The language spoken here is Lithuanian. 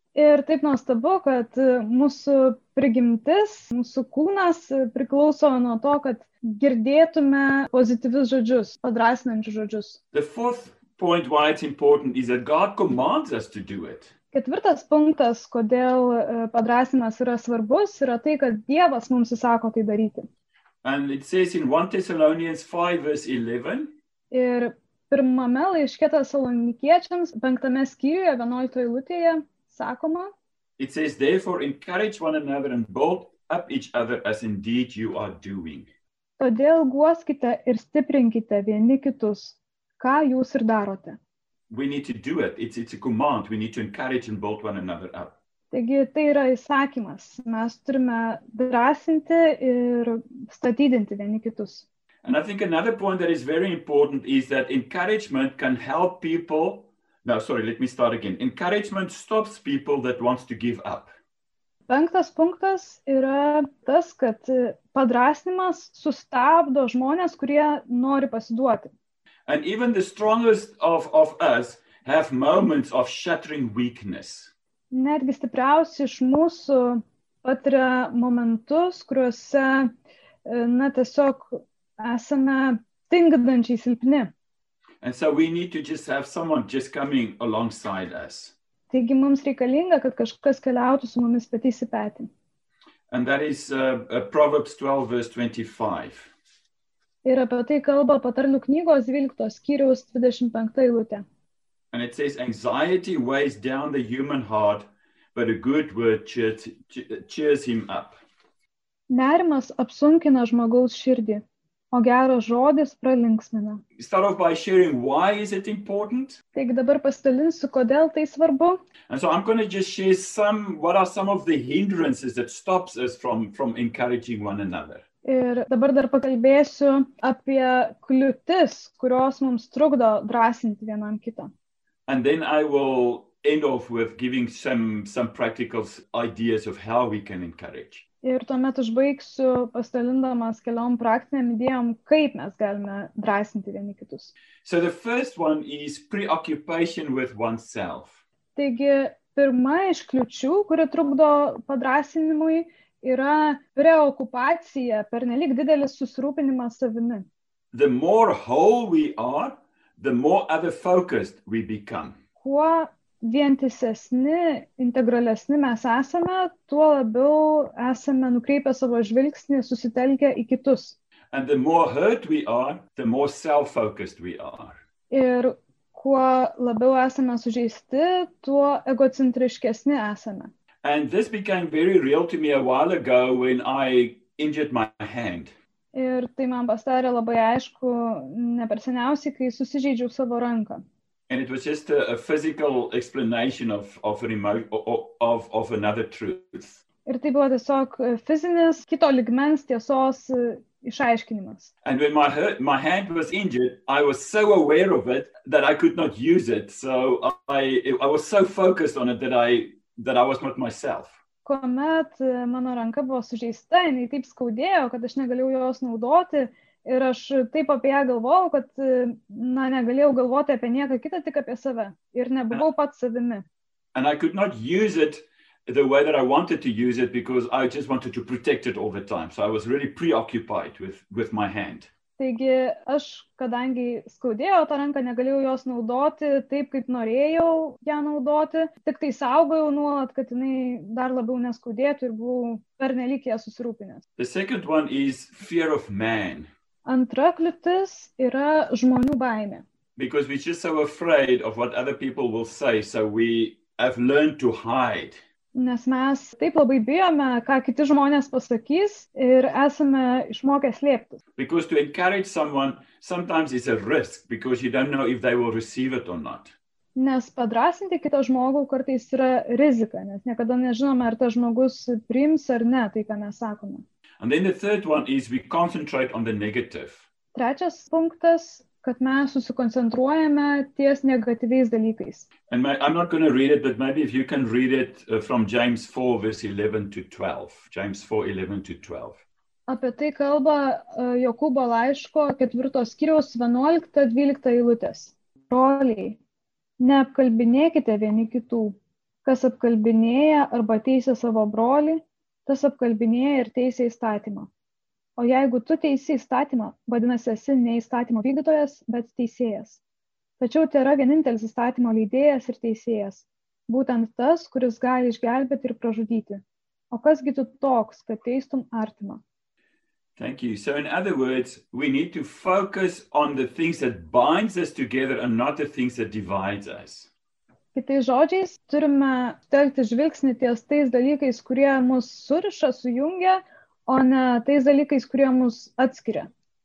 Ir taip nuostabu, kad e, mūsų prigimtis, mūsų kūnas e, priklauso nuo to, kad girdėtume pozityvius žodžius, padrasinančius žodžius. The fourth point why it's important is that God commands us to do it. Ketvirtas punktas, kodėl e, padrasinimas yra svarbus, yra tai, kad Dievas mums įsako tai daryti. And it says in 1 Thessalonians 5, verse 11, Ir pirmame laiške salonikiečiams, penktame skyriuje, vienuoliktoje eilutėje, sakoma, it says, Therefore, encourage one another and build up each other as indeed you are doing. todėl guoskite ir stiprinkite vieni kitus, ką jūs ir darote. We need to do it. It's, it's a command. We need to encourage and build one another up. Taigi tai yra įsakymas. Mes turime drąsinti ir statydinti vieni kitus. And I think another point that is very important is that encouragement can help people. No, sorry, let me start again. Encouragement stops people that wants to give up. Penktas punktas yra tas, kad e, padrasnimas sustabdo žmonės, kurie nori pasiduoti. And even the strongest of, of us have moments of shattering weakness. Netgi stipriausi iš mūsų patiria momentus, kuriuose, e, na, tiesiog esame tingdančiai silpni. And so we need to just have someone just coming alongside us. Taigi mums reikalinga, kad kažkas keliautų su mumis petys į petį. And that is uh, uh, Proverbs 12, verse 25. Ir apie tai kalba patarlių knygos 12 skyriaus 25 eilutė. And it says, Anxiety weighs down the human heart, but a good word cheers, cheers him up. Nerimas apsunkina žmogaus širdį, o geras žodis pralinksmina. Start off by sharing why is it important. Taigi dabar pasidalinsiu, kodėl tai svarbu. And so I'm going to just share some what are some of the hindrances that stops us from from encouraging one another. Ir dabar dar pakalbėsiu apie kliūtis, kurios mums trukdo drąsinti vienam kitą. And then I will end off with giving some some practical s- ideas of how we can encourage. Ir tuomet užbaigsiu pasidalindamas keliom praktiniam idėjom, kaip mes galime drąsinti vieni kitus. So the first one is preoccupation with oneself. Taigi, pirma iš kliučių, kuri trukdo padrasinimui, yra preokupacija, pernelik didelis susirūpinimas savimi. The more whole we are, the more other focused we become. Kuo vientisesni, integralesni mes esame, tuo labiau esame nukreipę savo žvilgsnį, susitelkę į kitus. And the more hurt we are, the more self focused we are. Ir kuo labiau esame sužeisti, tuo egocentriškesni esame. And this became very real to me a while ago when I injured my hand. Ir tai man pastarė labai aišku, ne per seniausiai, kai susižeidžiau savo ranką. And it was just a, a physical explanation of, of, an emo- o- o- of, of another truth. Ir tai buvo tiesiog e, fizinis kito ligmens tiesos e, išaiškinimas. And when my, hurt, my hand was injured, I was so aware of it that I could not use it. So I, I was so focused on it that I, that I was not myself. Kuomet e, mano ranka buvo sužeista, jinai taip skaudėjo, kad aš negalėjau jos naudoti ir aš taip apie ją galvojau, kad, e, na, negalėjau galvoti apie nieką kitą, tik apie save. Ir nebuvau pats savimi. And I could not use it the way that I wanted to use it because I just wanted to protect it all the time. So I was really preoccupied with, with my hand. Taigi aš, kadangi skaudėjo tą ranką, negalėjau jos naudoti taip, kaip norėjau ją naudoti, tik tai saugojau nuolat, kad jinai dar labiau neskaudėtų ir buvau pernelik ją susirūpinęs. The second one is fear of man Antra kliūtis yra žmonių baimė. because we're just so afraid of what other people will say. So we have learned to hide. Nes mes taip labai bijome, ką kiti žmonės pasakys ir esame išmokę slėptis. Because to encourage someone sometimes is a risk because you don't know if they will receive it or not. Nes padrasinti kitą žmogų kartais yra rizika, nes niekada nežinome, ar tas žmogus priims ar ne tai, ką mes sakome. And then the third one is we concentrate on the negative. Trečias punktas, kad mes susikoncentruojame ties negatyviais dalykais. And ma- I'm not going to read it, but maybe if you can read it uh, from James 4, verse 11 to 12. James 4, 11 to 12. Apie tai kalba e, Jokūbo laiško ketvirtos kiriaus 11-12 eilutės. Broliai, neapkalbinėkite vieni kitų. Kas apkalbinėja arba teisė savo brolį, tas apkalbinėja ir teisė įstatymą. O jeigu tu teisi įstatymą, vadinasi, esi ne įstatymo vykdytojas, bet teisėjas. Tačiau tai yra vienintelis įstatymo leidėjas ir teisėjas. Būtent tas, kuris gali išgelbėti ir pražudyti. O kasgi tu toks, kad teistum artimą? Thank you. So, in other words, we need to focus on the things that binds us together and not the things that divides us. Kitais žodžiais, turime telkti žvilgsnį ties tais dalykais, kurie mus suriša, sujungia, o ne tais dalykais, kurie mus atskiria.